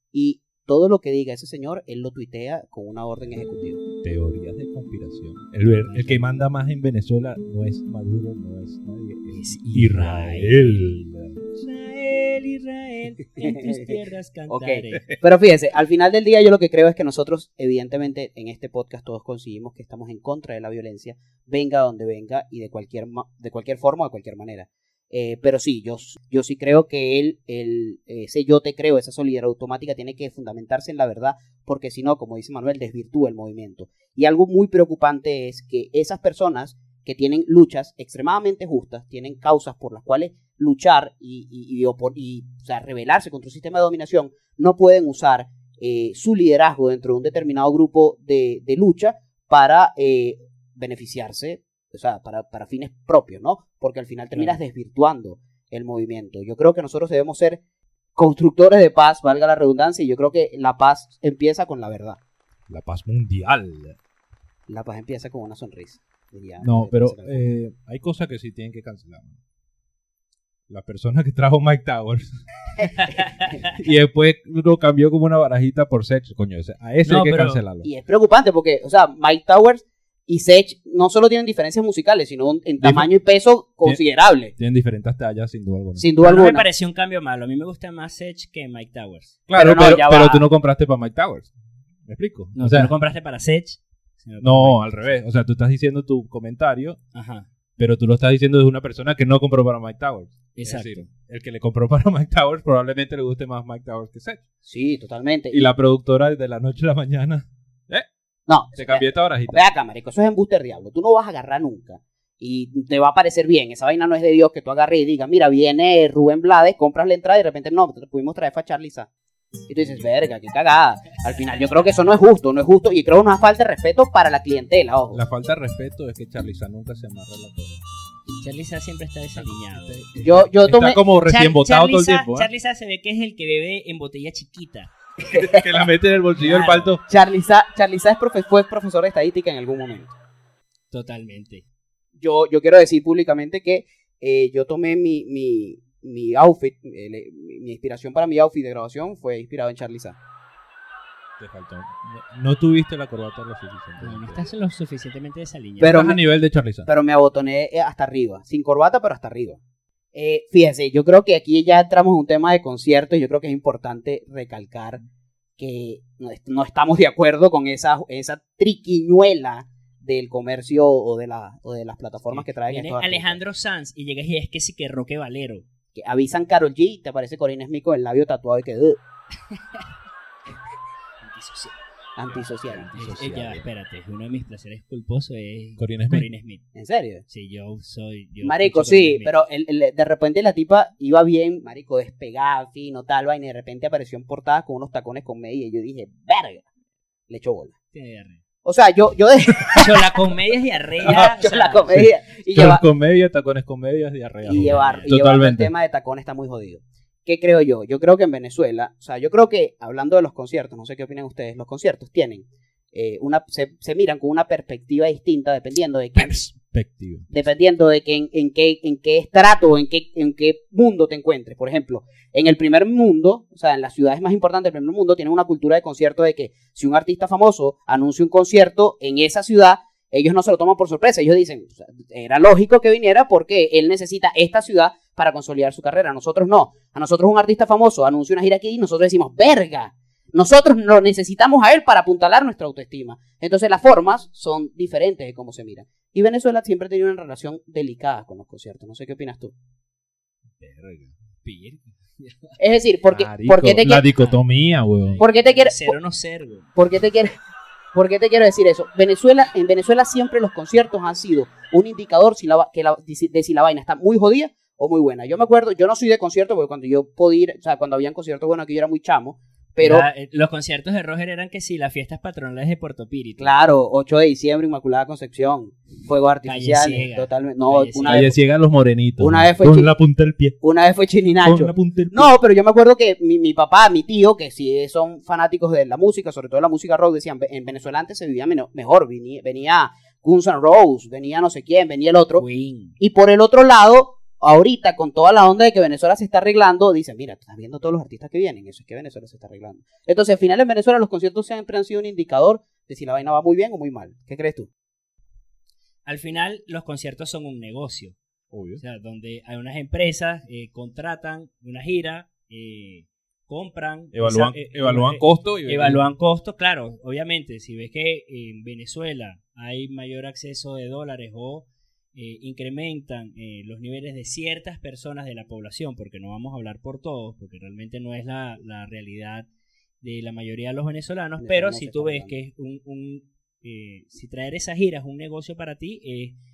Y todo lo que diga ese señor, él lo tuitea con una orden ejecutiva. Teorías de conspiración. El, ver- el que manda más en Venezuela no es Maduro, no es nadie. Es Israel. Israel, Israel, en tus tierras cantaré. Pero fíjense, al final del día yo lo que creo es que nosotros, evidentemente, en este podcast todos conseguimos que estamos en contra de la violencia, venga donde venga y de cualquier, ma- de cualquier forma o de cualquier manera. Eh, pero sí, yo, s- yo sí creo que él, el, ese yo te creo, esa solidaridad automática tiene que fundamentarse en la verdad, porque si no, como dice Manuel, desvirtúa el movimiento. Y algo muy preocupante es que esas personas que tienen luchas extremadamente justas, tienen causas por las cuales luchar y, y, y opor- y, o sea, rebelarse contra un sistema de dominación, no pueden usar eh, su liderazgo dentro de un determinado grupo de, de lucha para eh, beneficiarse, o sea, para, para fines propios, ¿no? Porque al final terminas desvirtuando el movimiento. Yo creo que nosotros debemos ser constructores de paz, valga la redundancia, y yo creo que la paz empieza con la verdad. La paz mundial. La paz empieza con una sonrisa. diría- No, pero diría- eh, hay cosas que sí tienen que cancelar. ¿no? La persona que trajo Mike Towers y después lo cambió como una barajita por sexo, coño. o sea, a ese No, hay que pero- cancelarlo. Y es preocupante porque, o sea, Mike Towers y Sech no solo tienen diferencias musicales, sino un- en tamaño y peso considerable. Tienen diferentes tallas, sin duda alguna. Sin No duda me alguna. pareció un cambio malo. A mí me gusta más Sech que Mike Towers. claro, pero no, pero, ya pero va. tú no compraste para Mike Towers. ¿Me explico? No, o sea, tú no compraste para Sech. sino no, al revés. O sea, tú estás diciendo tu comentario, para- Ajá. pero tú lo estás diciendo desde una persona que no compró para Mike Towers. Es Exacto. decir, el que le compró para Mike Towers probablemente le guste más Mike Towers que Seth. Sí, totalmente. Y la productora de la noche a la mañana No, se cambió esta barajita. Ve acá, marico, eso es embuste del diablo. Tú no vas a agarrar nunca. Y te va a parecer bien. Esa vaina no es de Dios que tú agarres y digas, mira, viene Rubén Blades, compras la entrada y de repente no, te pudimos traer fue a Charliza. Y tú dices, verga, qué cagada. Al final yo creo que eso no es justo, no es justo. Y creo que es una falta de respeto para la clientela, ojo. La falta de respeto es que Charliza nunca se amarra la cola. Charlie Sa siempre está desaliñado. Yo, yo tomé. Está como recién Char- botado Charlie todo el Sa- tiempo. ¿eh? Charlie Sa se ve que es el que bebe en botella chiquita. Que la mete en el bolsillo del Claro. palto. Charliza, Charliza es profe- fue profesor de estadística en algún momento. Totalmente. yo, yo quiero decir públicamente que eh, yo tomé mi, mi, mi outfit, eh, le- mi mi inspiración para mi outfit de grabación fue inspirado en Charliza. Te faltó. No, no tuviste la corbata lo suficiente. No, no estás lo suficientemente desaliñado. Pero Estás me- a nivel de Charliza. pero me abotoné eh, hasta arriba, sin corbata, pero hasta arriba. Eh, fíjense, yo creo que aquí ya entramos en un tema de conciertos y yo creo que es importante recalcar que no, est- no estamos de acuerdo con esa, esa triquiñuela del comercio o de, la, o de las plataformas que traen Viene estos artistas. Alejandro Sanz y llegas y es que sí que Roque Valero. Que avisan Carol G y te aparece Corina Smith con el labio tatuado y que... "Ugh", Antisocial. antisocial. Eh, ya, espérate. Uno de mis placeres culposos es Corina Smith. Corinne Smith. ¿En serio? Sí, yo soy. Yo Marico, escucho Corinne sí, Smith. pero el- el- de repente la tipa iba bien, marico, despegada, fino, tal vaina, y de repente apareció en portada con unos tacones con media, y yo dije, verga, le echó bola. Tiene diarrea. O sea, yo, yo dejé Chola comedia es diarrea. o yo sea, la comedia y, Cholas lleva- con media, tacones con medias, diarrea. y llevar, y llevar el Totalmente. tema de tacones está muy jodido. ¿Qué creo yo? Yo creo que en Venezuela, o sea, yo creo que, hablando de los conciertos, no sé qué opinan ustedes, los conciertos tienen, eh, una, se, se miran con una perspectiva distinta dependiendo de quién, Perspectiva. dependiendo de que en, en qué, en qué estrato, en qué, en qué mundo te encuentres. Por ejemplo, en el primer mundo, o sea, en las ciudades más importantes del primer mundo, tienen una cultura de concierto de que si un artista famoso anuncia un concierto en esa ciudad, ellos no se lo toman por sorpresa. Ellos dicen, "O sea, era lógico que viniera porque él necesita esta ciudad para consolidar su carrera. Nosotros no. A nosotros un artista famoso anuncia una gira aquí y nosotros decimos, verga. Nosotros lo necesitamos a él para apuntalar nuestra autoestima. Entonces las formas son diferentes de cómo se miran. Y Venezuela siempre ha tenido una relación delicada con los conciertos. No sé qué opinas tú. Verga. Pir. Es decir, porque, Marico, ¿por qué te La quieres... dicotomía, weón. ¿Por qué te quieres... Ser o no ser, güey. ¿Por qué te quieres... ¿Por qué te quiero decir eso? Venezuela, en Venezuela siempre los conciertos han sido un indicador si la va- que la- de si- de si la vaina está muy jodida o muy buena. Yo me acuerdo, yo no soy de conciertos porque cuando yo podía ir, o sea, cuando habían conciertos, bueno, aquí yo era muy chamo, pero Ya, eh, los conciertos de Roger eran que sí, las fiestas patronales de Puerto Píritu. claro, 8 de diciembre, Inmaculada Concepción, fuegos artificiales, ciega. totalmente. No, Calle una ciega. Calle vez, ciega a los morenitos. Una ¿no? vez fue Con chi- la punta del pie. una vez fue Con Chininacho. la punta del pie. No, pero yo me acuerdo que mi, mi papá, mi tío, que sí son fanáticos de la música, sobre todo de la música rock, decían, "Ve- en Venezuela antes se vivía meno- mejor, venía, venía Guns N' Roses, venía no sé quién, venía el otro. Queen. Y por el otro lado, ahorita con toda la onda de que Venezuela se está arreglando, dicen, mira, tú estás viendo todos los artistas que vienen, eso es que Venezuela se está arreglando. Entonces, al final en Venezuela los conciertos siempre han sido un indicador de si la vaina va muy bien o muy mal. ¿Qué crees tú? Al final, los conciertos son un negocio. Obvio. O sea, donde hay unas empresas, eh, contratan una gira, eh, compran. Evalúan, esa- eh, evalúan eh, costo y Evalúan costos, claro, obviamente, si ves que en Venezuela hay mayor acceso de dólares o eh, incrementan eh, los niveles de ciertas personas de la población, porque no vamos a hablar por todos, porque realmente no es la, la realidad de la mayoría de los venezolanos, Venezolanos pero se si están tú ves dando. que es un, un, eh, si traer esas giras es un negocio para ti, eh,